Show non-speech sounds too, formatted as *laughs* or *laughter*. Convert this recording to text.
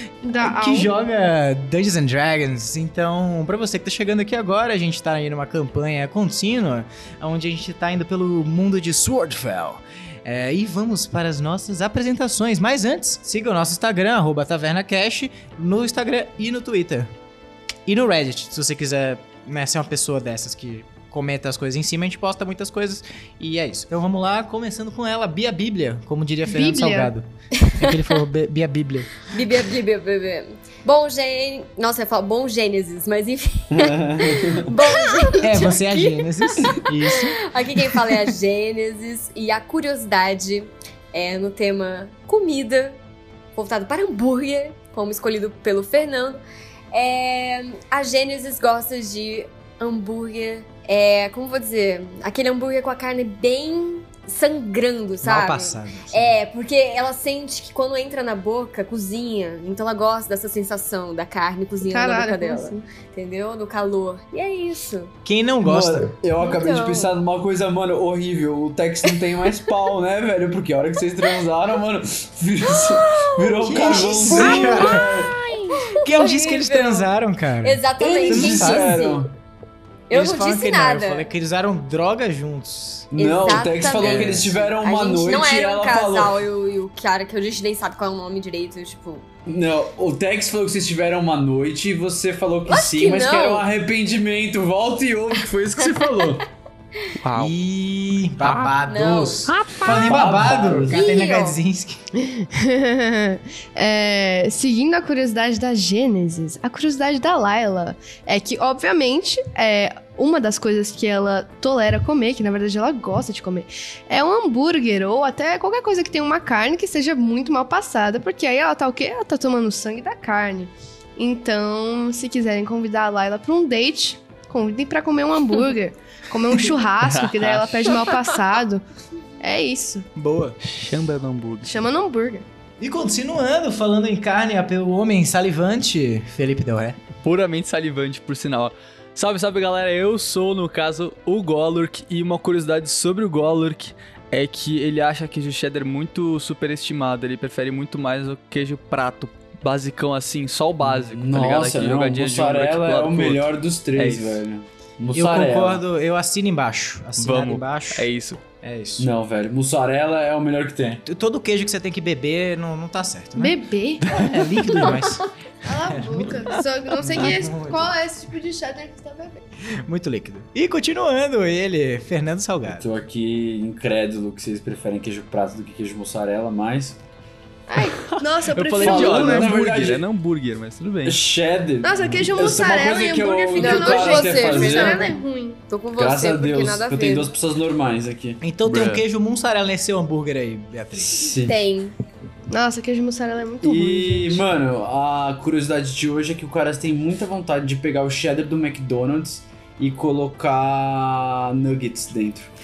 Da que Al. joga Dungeons and Dragons. Então, pra você que tá chegando aqui agora, a gente tá aí numa campanha contínua, onde a gente tá indo pelo mundo de Swordfell. É, e vamos para as nossas apresentações. Mas antes, siga o nosso Instagram, arroba TavernaCash, no Instagram e no Twitter. E no Reddit, se você quiser né, ser uma pessoa dessas que comenta as coisas em cima, a gente posta muitas coisas. E é isso. Então vamos lá, começando com ela, Bia Bíblia, como diria Fernando Bíblia? Salgado. É que ele falou Bi- Bia Bíblia. Bibia, bibia, bibia. Bom gen... Nossa, eu falo bom Gênesis, *laughs* mas enfim. bom Gênesis. É, você é a Gênesis. Isso. Aqui quem fala é a Gênesis e a curiosidade é no tema comida, voltado para hambúrguer, como escolhido pelo Fernando. É, a Gênesis gosta de hambúrguer, é, como vou dizer, aquele hambúrguer com a carne bem sangrando, sabe? Mal passado. É, porque ela sente que quando entra na boca, cozinha. Então ela gosta dessa sensação da carne cozinhando na boca Caralho, como dela. assim? Entendeu? Do calor. E é isso. Quem não gosta? Mano, eu acabei Então. de pensar numa coisa, mano, horrível. O Tex não tem mais pau, né, velho? Porque a hora que vocês transaram, mano, virou, virou um Que carvãozinho. isso, velho. Quem disse é um que eles horrível. transaram, cara? É. Exatamente. Eles Quem disse? disseram. Eu eles não falam disse que nada. Não, eu falei que eles usaram droga juntos. Não, o Tex falou que Exatamente. eles tiveram a uma gente noite não e era ela um casal falou. e o- e o Kiara, que a gente nem sabe qual é o nome direito, tipo. Não, o Tex falou que vocês tiveram uma noite e você falou que sim, que mas que não. era um arrependimento. Volta e ouve, que foi isso que você falou. Uau. Ih, babados. Falando em babado, Babados. Katarina Ih, ó. Gadzinski. *laughs* É, seguindo a curiosidade da Gênesis, a curiosidade da Layla é que, obviamente, é uma das coisas que ela tolera comer, que na verdade ela gosta de comer, é um hambúrguer ou até qualquer coisa que tenha uma carne que seja muito mal passada, porque aí ela tá o quê? Ela tá tomando sangue da carne. Então, se quiserem convidar a Layla pra um date, convidem pra comer um hambúrguer, comer *laughs* um churrasco, que daí ela pede mal passado. É isso. Boa. Chamba do hambúrguer. Chama no hambúrguer. E continuando, falando em carne, a- o homem salivante, Felipe Del Ré. Puramente salivante, por sinal. Salve, salve galera, eu sou, no caso, o Golurk. E uma curiosidade sobre o Golurk é que ele acha queijo cheddar muito superestimado. Ele prefere muito mais o queijo prato, basicão assim, só o básico, tá ligado? Nossa, Aquele não, jogadinha de um pra mussarela tipo é lado o pro outro. melhor dos É três, isso. velho. Eu Mussarela. concordo, eu assino embaixo. Assinado Vamos. embaixo. É isso. É isso. Não, velho, mussarela é o melhor que tem. T- Todo queijo que você tem que beber não, não tá certo, né? Bebê. É líquido demais. Cala a boca. Só que não sei quem é esse- qual é esse tipo de cheddar que você tá bebendo. Muito líquido. E continuando, ele, Fernando Salgado. Tô aqui incrédulo que vocês preferem queijo prato do que queijo mussarela, mas. Ai, nossa, eu Eu prefiro. falei de Falando, ó, não é na hambúrguer, verdade- é não hambúrguer, mas tudo *laughs* bem. Cheddar. Nossa, queijo Essa é uma mussarela coisa e que eu- hambúrguer fica eu nojento, quase gente, sei fazer. né? Mussarela é ruim. Tô com você, Graças a porque Deus, nada a eu ver. tenho duas pessoas normais aqui. Então tem um Bruh. queijo mussarela nesse seu hambúrguer aí, Beatriz. Sim. Tem. Nossa, queijo mussarela é muito ruim. E, mano, a curiosidade de hoje é que o cara tem muita vontade de pegar o cheddar do McDonald's e colocar nuggets dentro.